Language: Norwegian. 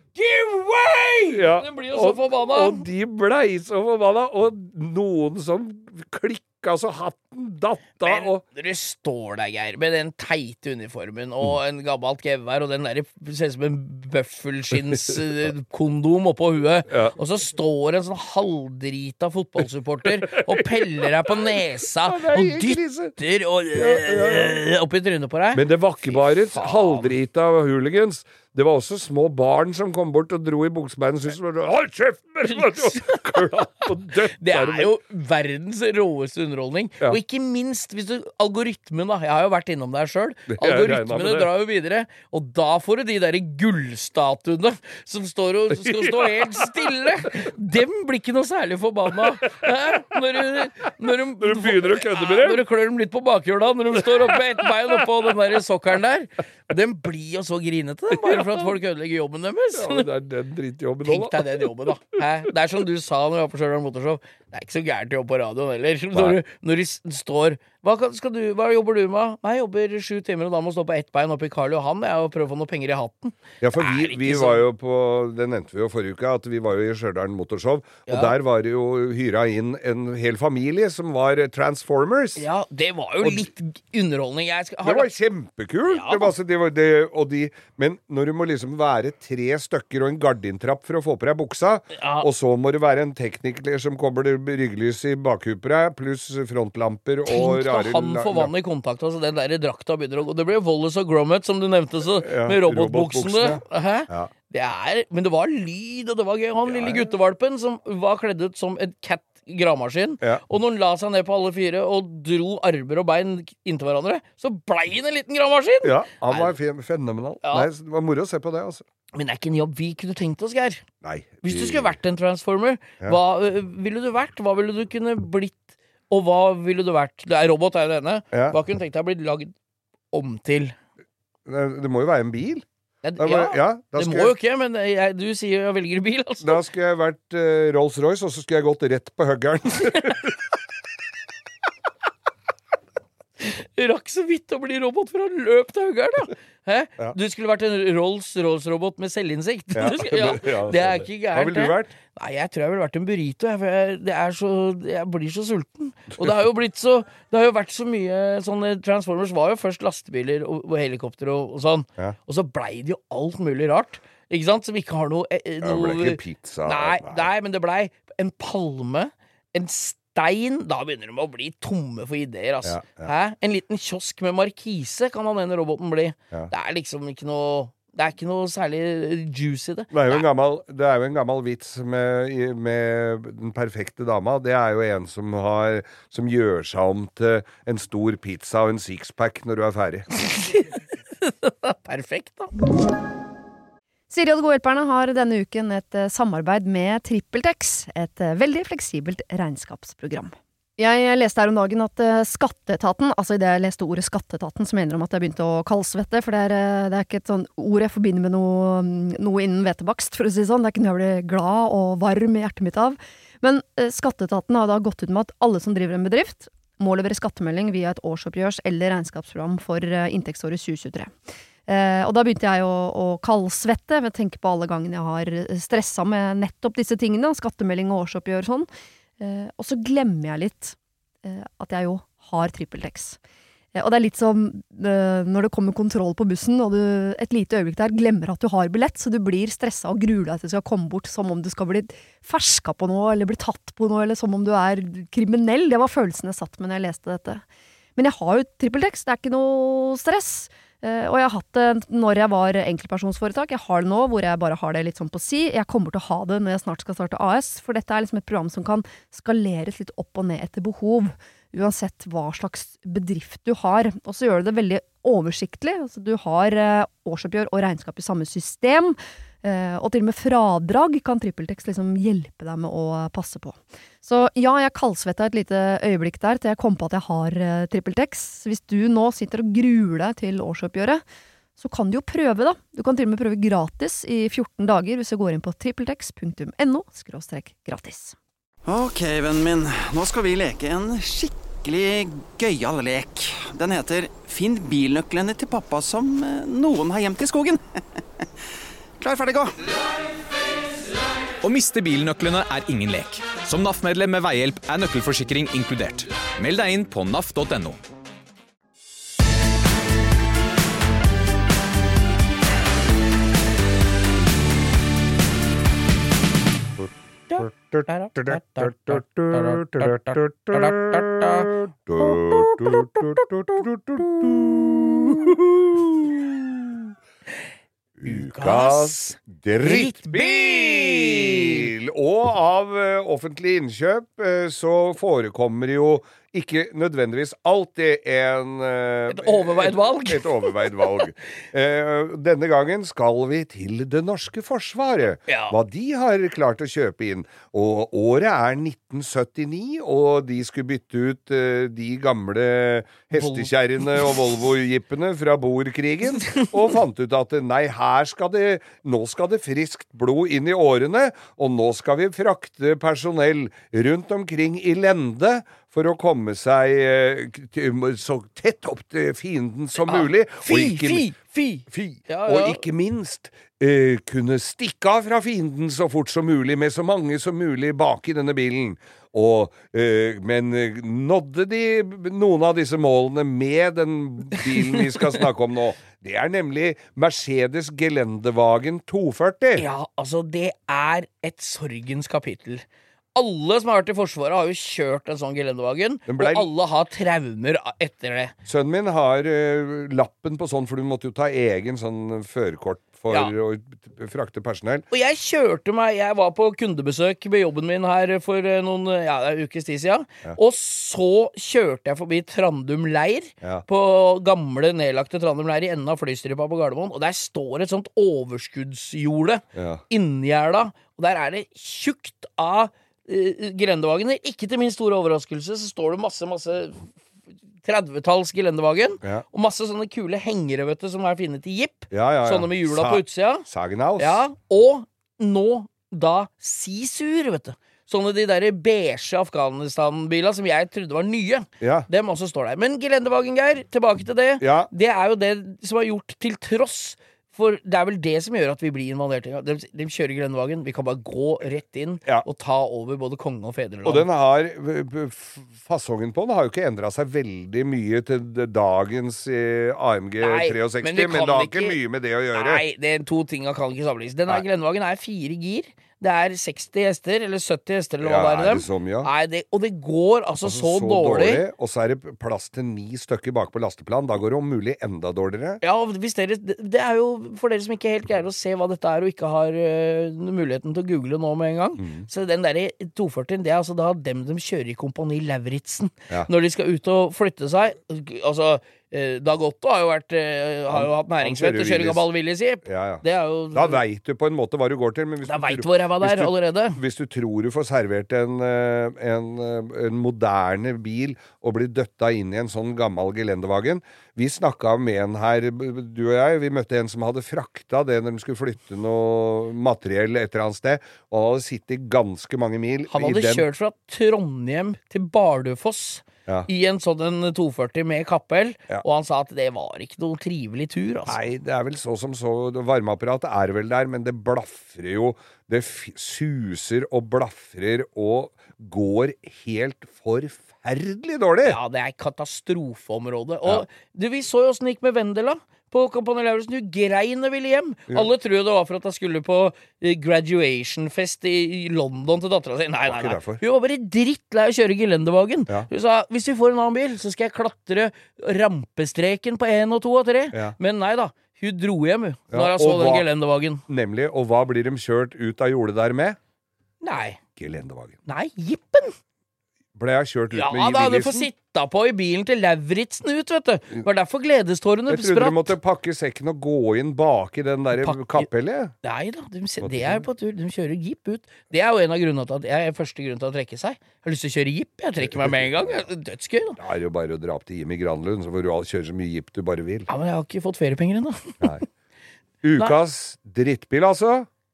Give way! Ja, Den blir jo så forbanna. Og de blei så forbanna. Og noen som klikka så hatten datt av. Men Og Dere du står der, Geir, med den teite uniformen og en gammelt gevær og den der ser ut som en bøffelskinnskondom oppå huet, Ja. og så står en sånn halvdrita fotballsupporter og peller deg på nesa Ja, og dytter og øh, oppi trynet på deg. Men det var ikke bare halvdrita hooligans. Det var også små barn som kom bort og dro i buksebeina og syntes det Hold kjeften! klapp og døtt. Det er jo verdens råeste underholdning. Ja. Og ikke minst hvis du Algoritmen, da. Jeg har jo vært innom der sjøl. Jeg Algoritmene det. drar jo videre. Og da får du de derre gullstatuene som står og skal stå helt stille. Dem blir ikke noe særlig forbanna. Når du, når, de, Når du begynner å kødde med dem? Når du klør dem litt på bakhjula, når de står oppe med ett bein oppå den der sokkelen der. Den blir jo så grinete, den, bare for at folk ødelegger jobben deres. Ja, men det er den drittjobben Tenk deg den jobben, da. Hæ? Det er som du sa når vi var på Stjørdal Motorshow. Det er ikke så gærent å jobbe på radioen heller. Når, du, når de står hva, du, hva jobber du med? Nei, jeg jobber sju timer, og da må jeg stå på ett bein oppe i Karl Johan jeg, og prøve å få noen penger i hatten. Ja, for vi, vi sånn. var jo på Det nevnte vi jo forrige uke, at vi var jo i Stjørdal Motorshow. Og der var det jo hyra inn en hel familie som var Transformers. Ja, det var jo Og- litt underholdning. Jeg skal, Det var kjempekult! Ja. Det var, altså, det var det, de, men når du må liksom være tre stykker og en gardintrapp for å få på deg buksa, Ja. og så må det være en tekniker som kobler rygglys i bakhuet på deg, pluss frontlamper og Da han får vann i kontakt, altså den der drakta begynner å gå. Det blir Wallace og Gromit, som du nevnte, så, med robotbuksene. Robot. Det er, men det var lyd, og det var gøy. Han lille guttevalpen som var kledd ut som en cat gravemaskin. Ja. Og når han la seg ned på alle fire og dro armer og bein inntil hverandre, så blei han en liten gravemaskin! Ja, han var fenomenal. Ja. Nei, det var moro å se på det, altså. Men det er ikke en jobb vi kunne tenkt oss, Geir. Nei. Hvis du skulle vært en transformer, Ja. hva øh, ville du vært? Hva ville du kunne blitt Og hva ville du vært? Det er robot, er jo det ene. Ja. Hva kunne du tenkt deg å bli lagd om til? Det det må jo være en bil. Ja, bare, ja, det må må jo ikke, men jeg, du sier jeg velger bil, altså. da skulle jeg vært uh, Rolls-Royce, og så skulle jeg gått rett på huggeren. Rakk så vidt å bli robot for å ha løpt til huggeren! Ja. Du skulle vært en Rolls-Rolls-robot med selvinnsikt. Ja. Ja. Det er ikke gærent. Hva ville du vært? Nei, jeg tror jeg ville vært en burrito. Jeg, for jeg, det så, jeg blir så sulten. Og det har jo blitt så Det har jo vært så mye sånne Transformers var jo først lastebiler og, og helikopter og, og sånn. Og så blei det jo alt mulig rart. Ikke sant? Som ikke har noe, eh, eh, det ble ikke pizza. Nei, nei, men det blei en palme, en stein Da begynner de å bli tomme for ideer, altså. Ja, ja. En liten kiosk med markise kan han ene roboten bli. Ja. Det er liksom ikke noe Det er ikke noe særlig juice i det. Det er jo en gammel, det er jo en gammel vits med, med den perfekte dama. Det er jo en som, har, som gjør seg om til en stor pizza og en sixpack når du er ferdig. Perfekt, da. Siri og De gode hjelperne har denne uken et eh, samarbeid med TrippelTex, et eh, veldig fleksibelt regnskapsprogram. Jeg leste her om dagen at eh, Skatteetaten, altså idet jeg leste ordet Skatteetaten, så mener de at jeg begynte å kaldsvette, for det er, eh, det er ikke et sånn ord jeg forbinder med noe, mm, noe innen hvetebakst, for å si det sånn. Det er ikke noe jeg blir glad og varm i hjertet mitt av. Men eh, Skatteetaten har da gått ut med at alle som driver en bedrift, må levere skattemelding via et årsoppgjørs- eller regnskapsprogram for eh, inntektsåret 2023. Eh, og da begynte jeg å, å kaldsvette ved å tenke på alle gangene jeg har stressa med nettopp disse tingene, skattemelding og årsoppgjør og sånn. Eh, og så glemmer jeg litt eh, at jeg jo har TrippelTex. Eh, og det er litt som eh, når det kommer kontroll på bussen, og du et lite øyeblikk der glemmer at du har billett, så du blir stressa og gruer deg til du skal komme bort som om du skal bli ferska på noe, eller bli tatt på noe, eller som om du er kriminell. Det var følelsen jeg satt med når jeg leste dette. Men jeg har jo TrippelTex, det er ikke noe stress. Eh, og jeg har hatt det når jeg var enkeltpersonsforetak. Jeg har det nå hvor jeg bare har det litt sånn på si. Jeg kommer til å ha det når jeg snart skal starte AS, for dette er liksom et program som kan skaleres litt opp og ned etter behov. Uansett hva slags bedrift du har. Og så gjør du det veldig oversiktlig. Altså, du har eh, årsoppgjør og regnskap i samme system. Eh, og til og med fradrag kan TrippelTex liksom hjelpe deg med å passe på. Så ja, jeg kaldsvetta et lite øyeblikk der til jeg kom på at jeg har uh, TrippelTex. Hvis du nå sitter og gruer deg til årsoppgjøret, så kan du jo prøve, da. Du kan til og med prøve gratis i 14 dager hvis du går inn på trippeltex.no gratis. Ok, vennen min. Nå skal vi leke en skikkelig gøyal lek. Den heter Finn bilnøklene til pappa som eh, noen har gjemt i skogen. Klar, ferdig, gå! Å miste bilnøklene er ingen lek. Som NAF-medlem med veihjelp er nøkkelforsikring inkludert. Meld deg inn på naf.no. Ukas drittbil! Og av eh, offentlige innkjøp eh, så forekommer jo ikke nødvendigvis alltid en eh, Et overveid valg. Et, et overveid valg. Eh, denne gangen skal vi til det norske forsvaret. Ja. Hva de har klart å kjøpe inn. Og året er 1979, og de skulle bytte ut eh, de gamle hestekjerrene og Volvo-jippene fra boerkrigen, og fant ut at nei, her skal det Nå skal det friskt blod inn i årene, og nå skal vi frakte personell rundt omkring i lende for å komme seg eh, så tett opp til fienden som mulig. og Fy, ikke- fy, fy! Fy. Ja, ja. Og ikke minst uh, kunne stikke av fra fienden så fort som mulig, med så mange som mulig bak i denne bilen. Og, uh, men nådde de noen av disse målene med den bilen vi skal snakke om nå? Det er nemlig Mercedes Gelendewagen 240. Ja, altså, det er et sorgens kapittel. Alle som har vært i Forsvaret, har jo kjørt en sånn gelendevagen, ble- og alle har traumer etter det. Sønnen min har uh, lappen på sånn, for du måtte jo ta egen sånn førerkort for Ja. å frakte personell. Og jeg kjørte meg Jeg var på kundebesøk med jobben min her for eh, noen ja, er en ukes tid siden. Og så kjørte jeg forbi Trandum leir. Ja. På gamle, nedlagte Trandum leir i enden av flystripa på Gardermoen. Og der står et sånt overskuddsjorde Ja. inngjerda. Og der er det tjukt av uh. Ikke til min store overraskelse så står det masse, masse 30-talls gelendevagen. Ja. Og masse sånne kule hengere vet du, som er fine til jipp. Ja, ja. Sånne med hjula Sa- på utsida. Sagenhaus. Ja, og nå da Sisur, vet du. Sånne de der beige Afghanistan-bila som jeg trodde var nye. Ja. Dem også står der. Men gelendevagen, Geir, tilbake til det. Ja. Det er jo det som er gjort til tross for det er vel det som gjør at vi blir invadert. De, de kjører Grønnvagen. Vi kan bare gå rett inn Ja. og ta over både konge og fedreland. Og den har Fasongen på den har jo ikke endra seg veldig mye til dagens eh, AMG Nei, 63, men men, det har ikke- mye med det å gjøre. Nei, det er to tinga kan ikke sammenlignes. Den Nei. her gelendevagen er fire gir. Det er 60 hester, eller 70 hester, eller hva Ja, det er i dem. det så mye, ja? Nei, det, og det går altså, Altså, så, dårlig. Og så er det plass til ni stykker bak på lasteplan. Da går det om mulig enda dårligere. Ja, dere, det det er jo for dere som ikke helt greier å se hva dette er, og ikke har uh, muligheten til å google nå med en gang. Mm. Så den derre 240-en, det er altså da dem de kjører i Kompani Lauritzen Ja. når de skal ut og flytte seg. Altså, Dag Otto har jo, vært, eh, har jo hatt næringsmøte næringsvett til kjøring av Ball Willy-skip. Ja, ja. Det er jo Da veit du på en måte hva du går til. Men hvis Da du veit tror- du hvor ræva det hvis er du- allerede. Hvis du tror du får servert en, eh, en, eh, en moderne bil og blir døtta inn i en sånn gammel gelendevagen Vi snakka med en her, du og jeg. Vi møtte en som hadde frakta det når de skulle flytte noe materiell et eller annet sted. Og han hadde sittet ganske mange mil Han hadde kjørt fra Trondheim til Bardufoss Ja. i en sånn en 240 med kappel, Ja. og han sa at det var ikke noen trivelig tur, altså. Nei, det er vel så som så. Varmeapparatet er vel der, men det blafrer jo. Det suser og blafrer og går helt forferdelig dårlig. Ja, det er katastrofeområde. Og du, vi så jo åssen det gikk med Vendela. På Kompani Lauritzen. Hun grein og ville hjem. Alle tror det var for at hun skulle på eh, graduation-fest i, London til dattera si. Nei, nei, nei. Hun var bare drittlei av å kjøre gelendevagen. Ja. Hun sa hvis vi får en annen bil, så skal jeg klatre rampestreken på én og to og tre. Ja. Men nei da. Hun dro hjem, hun, Ja, når hun så den gelendevagen. Nemlig. Og hva blir de kjørt ut av jordet der med? Nei. Gelendevagen. Nei, jippen! Ble jeg kjørt ut Ja med da, du får sitte på i bilen til Lauritzen ut, vet du. Det var derfor gledestårene Jeg trodde spratt. du måtte pakke sekken og gå inn bak i den der Pakke- kapellet. Nei da, de, det er på tur. De kjører jeep ut. Det er jo en av grunnene til at jeg er første grunn til å trekke seg. Jeg har lyst til å kjøre jeep. Jeg trekker meg med en gang. Det Dødsgøy, da. Da er det jo bare å dra opp til Jimmy Granlund, så får du kjøre så mye jeep du bare vil. Ja, Men jeg har ikke fått feriepenger ennå. Ukas drittbil, altså.